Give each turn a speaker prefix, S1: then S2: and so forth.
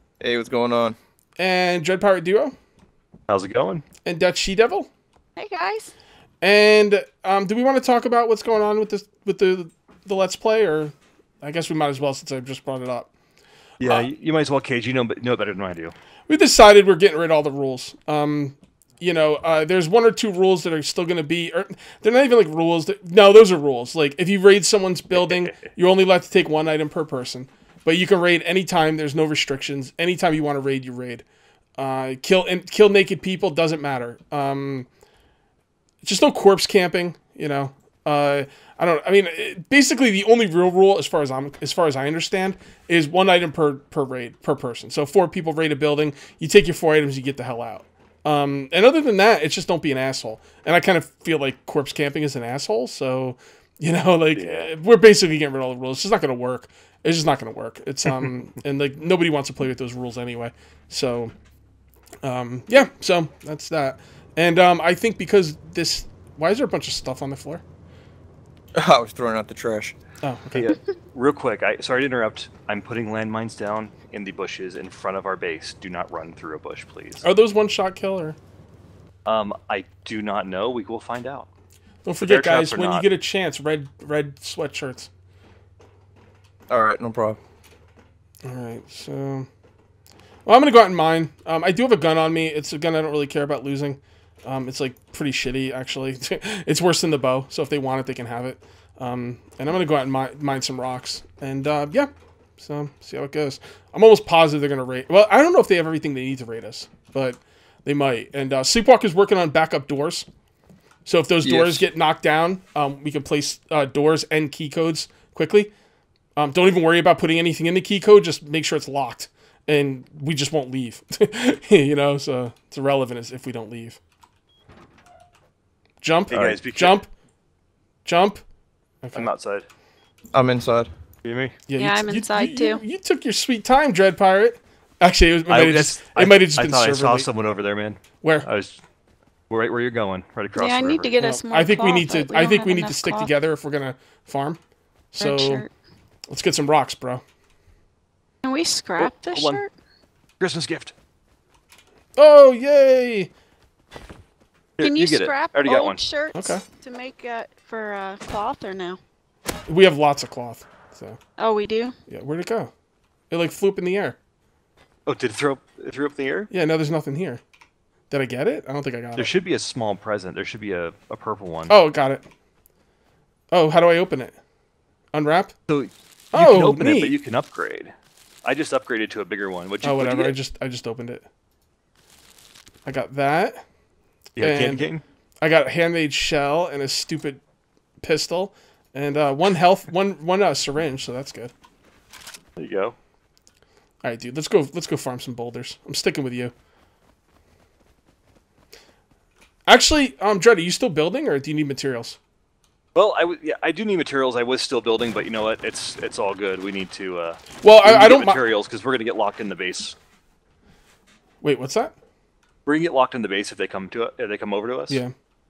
S1: Hey, what's going on?
S2: and Dread Pirate Duo
S3: How's it going?
S2: and Dat She Devil.
S4: Hey guys.
S2: And um, do we want to talk about what's going on with this with the the Let's Play, or I guess we might as well since I've just brought it up.
S3: Yeah, you, you might as well, Kage. You know, know better than I do.
S2: we decided we're getting rid of all the rules. Um, you know, uh, there's one or two rules that are still going to be, or they're not even like rules. That, no, those are rules. Like if you raid someone's building, you're only allowed to take one item per person, but you can raid anytime. There's no restrictions. Anytime you want to raid, you raid. Uh, kill and kill naked people doesn't matter. Um, just no corpse camping. You know, uh, I don't. I mean, it- basically the only real rule, as far as I'm, as far as I understand, is one item per per raid per person. So four people raid a building, you take your four items, you get the hell out. Um, and other than that, it's just don't be an asshole. And I kind of feel like corpse camping is an asshole. So, you know, like
S3: Yeah.
S2: we're basically getting rid of all the rules. It's just not going to work. It's just not going to work. It's um, and like nobody wants to play with those rules anyway. So, um, yeah. So that's that. And um, I think because this, why is there a bunch of stuff on the floor?
S1: I was throwing out the trash.
S2: Oh, okay.
S3: Hey, uh, real quick, I sorry to interrupt. I'm putting landmines down in the bushes in front of our base. Do not run through a bush, please.
S2: Are those one shot kill or?
S3: Um, I do not know. We will find out.
S2: Don't forget,
S3: bear
S2: guys,
S3: or
S2: when you get a chance, red red sweatshirts.
S1: All right, no problem.
S2: All right, so well, I'm gonna go out and mine. Um, I do have a gun on me. It's a gun I don't really care about losing. Um, it's like pretty shitty actually. it's worse than the bow. So if they want it, they can have it. Um, and I'm gonna go out and mine, mine some rocks. And uh, yeah, so see how it goes. I'm almost positive they're gonna rate. Well, I don't know if they have everything they need to rate us, but they might. And uh, Sleepwalker's working on backup doors. So if those doors
S1: Yes.
S2: get knocked down, um, we can place uh, doors and key codes quickly. Um, don't even worry about putting anything in the key code. Just make sure it's locked, and we just won't leave. you know, so it's irrelevant as if we don't leave. Jump,
S3: Hey, guys, be
S2: jump, jump. Okay.
S3: I'm outside.
S1: I'm inside.
S3: You hear me?
S2: Yeah,
S4: Yeah,
S2: you-
S4: I'm
S2: you-
S4: inside,
S2: you-
S4: too.
S2: You, took your sweet time, Dread Pirate. Actually, it, was, it
S3: I,
S2: might have
S3: that's-
S2: just,
S3: I-
S2: it might have just
S3: I
S2: been
S3: thought I saw
S2: late.
S3: someone over there, man.
S2: Where?
S3: I was right where you're going, right across.
S4: yeah, I
S3: the
S4: need to
S3: river.
S4: get us more.
S2: I think we need to.
S4: but
S2: I think we need to stick
S4: cloth.
S2: together if we're gonna farm. So
S4: shirt.
S2: let's get some rocks, bro.
S4: Can we scrap
S3: Oh,
S4: this
S3: hold on.
S4: shirt?
S3: Christmas gift.
S2: Oh yay!
S3: Here,
S4: Can you,
S3: get it.
S4: scrap
S3: I already got
S4: old
S3: one.
S4: shirts
S2: Okay.
S4: to make uh, for uh, cloth or no?
S2: We have lots of cloth. So
S4: Oh, we do.
S2: yeah, where'd it go? It like flew up in the air.
S3: Oh, did it throw up, it threw up in the air?
S2: Yeah, no, there's nothing here. Did I get it? I don't think I got
S3: There
S2: it.
S3: There should be a small present. There should be a, a purple one.
S2: Oh, got it. Oh, how do I open it? Unwrap?
S3: So you
S2: Oh,
S3: can open it, but you can upgrade. I just upgraded to a bigger one. What'd you,
S2: Oh,
S3: what'd you
S2: whatever. I just I just opened it. I got that.
S3: You got
S2: and-
S3: candy cane?
S2: I got a handmade shell and a stupid pistol, and uh, one health, one one uh, syringe. So that's good.
S3: There you go.
S2: All right, dude. Let's go. Let's go farm some boulders. I'm sticking with you. Actually, um, Dread, are you still building, or do you need materials?
S3: Well, I w- yeah, I do need materials. I was still building, but you know what? It's it's all good. We need to. Uh,
S2: Well,
S3: we
S2: I, I don't.
S3: materials because we're gonna get locked in the base.
S2: Wait, what's that?
S3: We're gonna get locked in the base if they come to if they come over to us.
S2: Yeah.